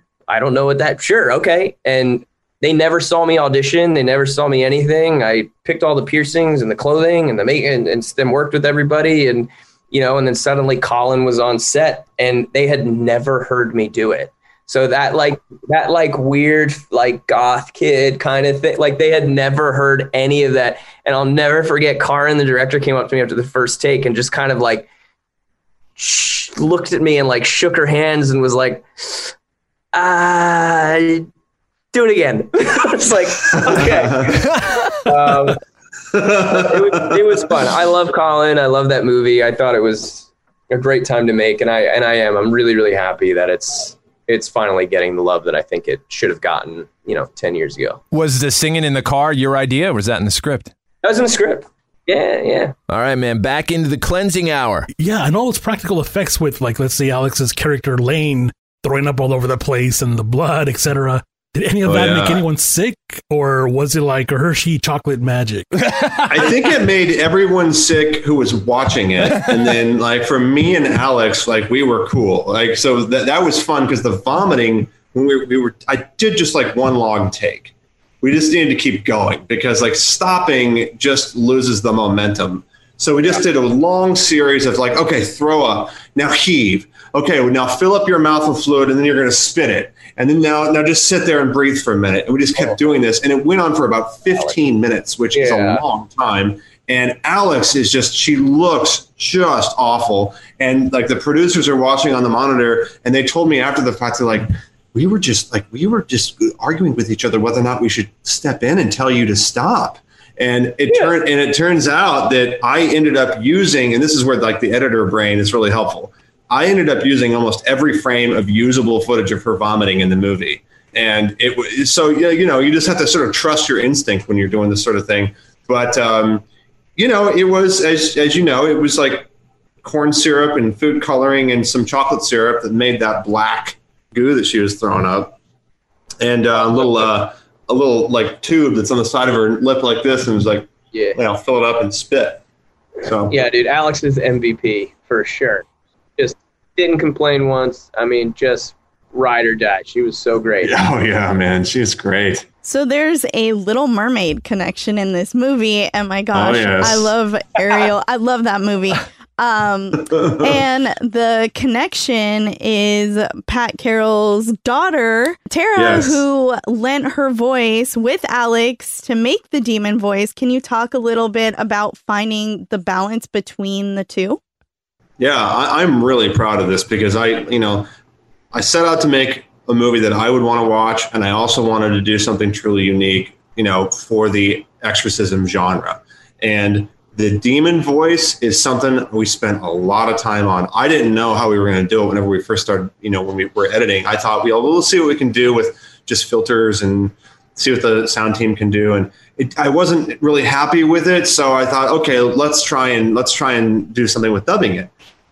I don't know what that. Sure, okay, and they never saw me audition. They never saw me anything. I picked all the piercings and the clothing and the make and, and then worked with everybody and you know, and then suddenly Colin was on set and they had never heard me do it. So that like that like weird like goth kid kind of thing, like they had never heard any of that. And I'll never forget Karyn, the director, came up to me after the first take and just kind of like sh- looked at me and like shook her hands and was like, uh, do it again. it's like, okay. um, it, was, it was fun. I love Colin. I love that movie. I thought it was a great time to make, and I and I am. I'm really really happy that it's it's finally getting the love that I think it should have gotten. You know, ten years ago. Was the singing in the car your idea or was that in the script? That was in the script. Yeah, yeah. All right, man. Back into the cleansing hour. Yeah, and all its practical effects with, like, let's say Alix's character Lane throwing up all over the place and the blood, etc. Did any of Oh, that yeah. make anyone sick, or was it like a Hershey chocolate magic? I think it made everyone sick who was watching it. And then like for me and Alix, like we were cool. Like so that that was fun because the vomiting when we, we were I did just like one long take. We just needed to keep going because like stopping just loses the momentum. So we just did a long series of like, okay, throw up, now heave. Okay, well, now fill up your mouth with fluid and then you're gonna spit it. And then now now just sit there and breathe for a minute. And we just kept oh. doing this. And it went on for about 15 minutes, which is a long time. And Alix is just, she looks just awful. And like the producers are watching on the monitor and they told me after the fact, they're like, we were just like, we were just arguing with each other whether or not we should step in and tell you to stop. And it turned, and it turns out that I ended up using, and this is where like the editor brain is really helpful. I ended up using almost every frame of usable footage of her vomiting in the movie. And it was so, yeah, you know, you just have to sort of trust your instinct when you're doing this sort of thing. But, um, you know, it was, as, as you know, it was like corn syrup and food coloring and some chocolate syrup that made that black goo that she was throwing up. And uh, a little, uh, a little like tube that's on the side of her lip like this and was like, Yeah. you know, fill it up and spit. So, Yeah, dude. Alix is MVP for sure. Just didn't complain once. I mean, just ride or die. She was so great. oh yeah, man, she's great. So there's a Little Mermaid connection in this movie, and my gosh, Oh, yes. I love Ariel. I love that movie. Um, and the connection is Pat Carroll's daughter, Tara, Yes. who lent her voice with Alix to make the demon voice. Can you talk a little bit about finding the balance between the two? Yeah, I, I'm really proud of this because I, you know, I set out to make a movie that I would want to watch, and I also wanted to do something truly unique, you know, for the exorcism genre. And the demon voice is something we spent a lot of time on. I didn't know how we were going to do it whenever we first started, you know, when we were editing. I thought, well, we'll see what we can do with just filters and see what the sound team can do. And it, I wasn't really happy with it, so I thought, okay, let's try and let's try and do something with dubbing it.